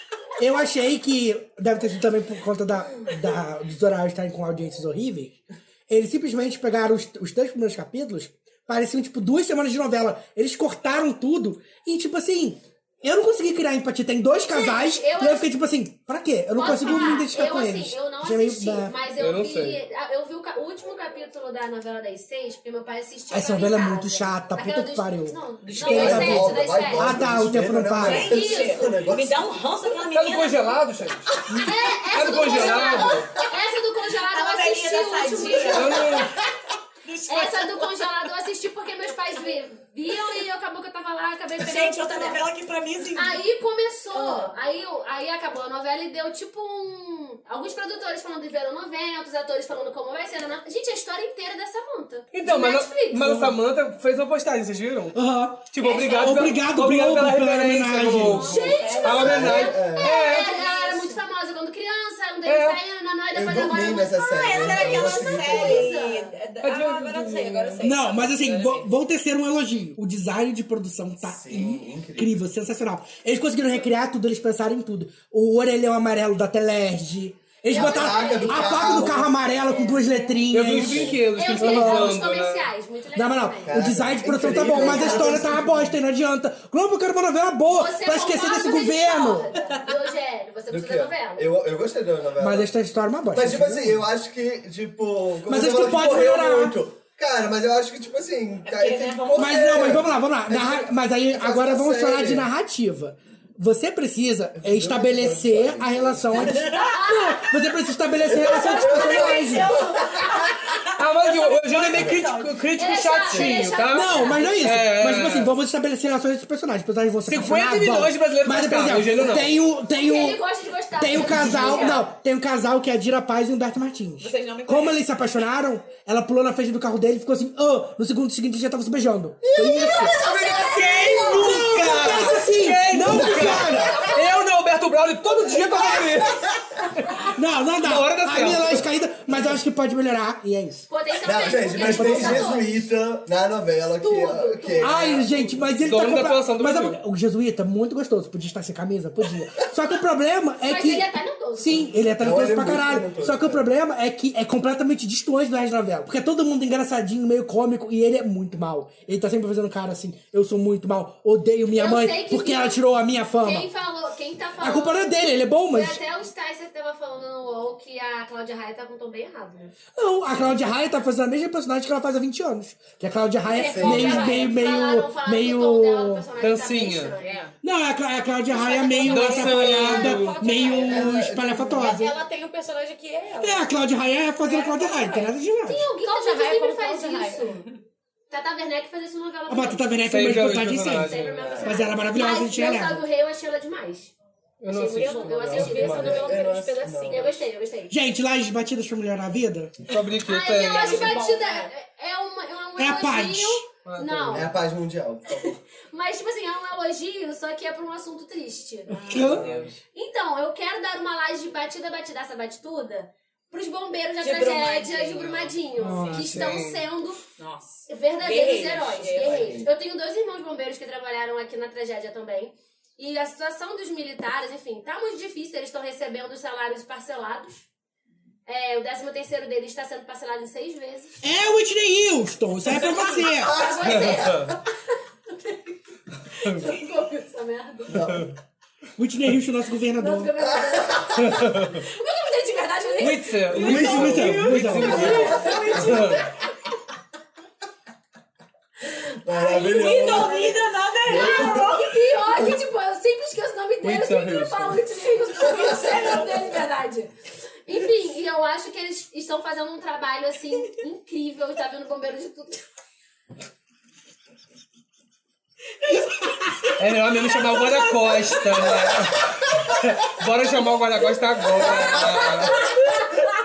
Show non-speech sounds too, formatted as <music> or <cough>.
Eu achei que. Deve ter sido também por conta da, da, dos horários estarem com audiências horríveis. Eles simplesmente pegaram os, os três primeiros capítulos, pareciam tipo duas semanas de novela. Eles cortaram tudo e, tipo assim. Eu não consegui criar empatia. Tem dois casais eu e eu acho- fiquei tipo assim, pra quê? Eu não Posso consigo falar? me identificar eu, com assim, eles. Eu não Já meio- assisti, né? mas Eu eu, não vi. sei. Eu vi o ca- o último capítulo da novela das seis, porque meu pai assistiu. Essa pra mim novela é em casa. muito chata, puta Aquela que dos- pariu. Não, não, das Esquenta a sete, bola, das vai, sete. bola. Ah tá, o tempo não para. É isso. Me dá um ranço aquela Tá no menina. congelado, gente? É, Tá essa no do congelado? congelado. Essa do congelado eu Aquela velhinha assisti da o último sadia. Eu Então, não- Essa do congelado eu assisti porque meus pais vi- viam e eu- acabou que eu tava lá, acabei pegando. Gente, outra também. novela que pra mim, assim... Aí começou, aí, eu- aí acabou a novela e deu tipo um. Alguns produtores falando de verão 90, os atores falando como vai ser. nanã. Gente, a história inteira é dessa monta. Então, de mas, Netflix. a- mas a Samanta fez uma postagem, vocês viram? Aham. Tipo, obrigado, Obrigado, pela, obrigado pela Globo, pela referência, homenagem. Globo. Gente, a homenagem. É, ela era muito famosa quando criança, não teve É. saída, nanã, e Eu depois agora. dormi nessa série. Ah, Essa era é aquela série... Ah, agora eu sei, agora eu sei. Não, mas assim, vou, vou tecer um elogio. O design de produção tá incrível, sensacional. Eles conseguiram recriar tudo, eles pensaram em tudo. O orelhão amarelo da Telerge. Eles Eu botaram adorei. a placa do carro amarela com duas Eu vi os letrinhas. brinquedos que Eu eles vi estão alguns usando, né? comerciais, muito legal. Não, mas também. não. O design de produção tá incrível. bom, mas a história tá uma bosta e não adianta. Globo, eu quero uma novela boa Você tá pra esquecer concorda, desse mas governo. discorda. Eugênio, você Do precisa da novela. que? Eu, eu gostei da novela. Mas esta história é uma bosta. Mas, tipo assim, eu acho que, tipo... como Mas você acho que falou pode correu melhorar. Muito. Cara, mas eu acho que, tipo assim... tá- porque, tem né, que vamos- correr. É Mas não, mas vamos lá, vamos lá. Narra- que- Mas aí tem que agora fazer vamos série. falar É É. de narrativa. Você precisa estabelecer a relação entre. Não, <laughs> você precisa estabelecer a relação entre os personagens. Ah, mas o Eugênio é meio crítico, Ele crítico é chato, ele é chatinho, chato. tá? Não, mas não é isso. É. Mas, tipo assim, vamos estabelecer relações entre os personagens. Os personagens vão se 50 apaixonar, milhões vão. de brasileiros Mas, por gostaram, Eugênio exemplo, não. é tem o. Tem Ele o gosta de gostar. tem o Ele gosta de casal. gostar. Não, tem o casal que é a Dira Paz e o Humberto Martins. Vocês não me Como conhecem. eles se apaixonaram, ela pulou na frente do carro dele e ficou assim, oh, no segundo seguinte já tava se beijando. Foi isso. Quem nunca? Não, pensa assim. Quem Não nunca? funciona. Eu, não, Alberto Braulio, todo <laughs> dia tô fazendo isso. Não, não dá. Na hora da a selfie. minha loja caída, mas eu acho que pode melhorar. E é isso. Não, Potencialmente, gente, porque mas eles tem É são atores. jesuíta na novela que... é, Tudo, que- Ai, gente, mas ele Dono tá da compra- atuação do mas a- Brasil. O jesuíta, muito gostoso. Podia estar sem camisa? Podia. Só que o problema é Mas que. ele é talentoso. Sim, ele é talentoso Olha, pra é muito caralho. talentoso, Só que o problema é que é completamente distante do resto da novela. Porque é todo mundo engraçadinho, meio cômico, e ele é muito mal. Ele tá sempre fazendo cara assim, eu sou muito mal, odeio minha Eu sei mãe que porque quem- ela tirou a minha fama. Quem falou, quem tá falando. A culpa não é dele, ele é bom, mas- Foi até o Sticer que tava falando no UOL que a Cláudia Raia tá com o tom bem errado, né? Não, a Cláudia Raia tá fazendo a mesma personagem que ela faz há 20 anos. Que a Cláudia Raia Você é meio, fala, meio, fala, não meio, fala que o tom dela do meio... personagem tá bem estranho. Não, é a, Clá- é a Cláudia Raia ela meio tá atrapalhada, meio Mas espalhafatosa. ela tem um personagem que é ela. É, a Cláudia Raia é fazendo a Cláudia Raia, não tem nada de nada. Tem alguém Cláudia também que Raia sempre como faz Cláudia isso. Tata Werneck faz isso no novela. A Matata Werneck é uma Sempre é o personagem mesmo sempre. personagem. Mas ela é maravilhosa, a Mas gente tinha Meu ela. Salve o Rei, eu achei ela demais. Eu não Achei assisto. muito- Eu assisti essa novela por um assim, uns pedacinhos. Eu gostei, eu gostei. Gente, Lajes Batidas pra Melhorar a Vida? Só né? brinquedo. Ai, eu acho batida é uma, é um É a paz. elogio. Não, É a paz mundial. por favor. mas tipo assim, é um elogio, só que é pra um assunto triste. Hã? Então, eu quero dar uma laje batida, batidaça, batituda pros bombeiros da De tragédia de Brumadinho. Brumadinho, Ah, que sim. estão sendo Nossa. verdadeiros Guerreiros, heróis, guerreiros. guerreiros. Eu tenho dois irmãos bombeiros que trabalharam aqui na tragédia também. E a situação dos militares, enfim, tá muito difícil. Eles estão recebendo os salários parcelados. É, o 13 terceiro deles está sendo parcelado em seis vezes. É Whitney Houston, isso aí é pra você. <laughs> Quem ouviu essa merda? Whitney Houston, nosso <laughs> governador. Nosso governador. O meu nome dele de verdade eu nem Witzel. Witzel, Witzel, Witzel. Maravilhoso. Ainda nada é Cara, e pior Ah, que, tipo, eu sempre esqueço o nome dele, eu Whitney sempre Houston. falo Whitney Houston, porque eu sei o nome dele, de verdade. Enfim, e eu acho que eles estão fazendo um trabalho, assim, incrível, e tá vendo bombeiro de tudo. <laughs> É melhor mesmo chamar o Guarda Costa. Né? <laughs> Bora chamar o Guarda Costa agora.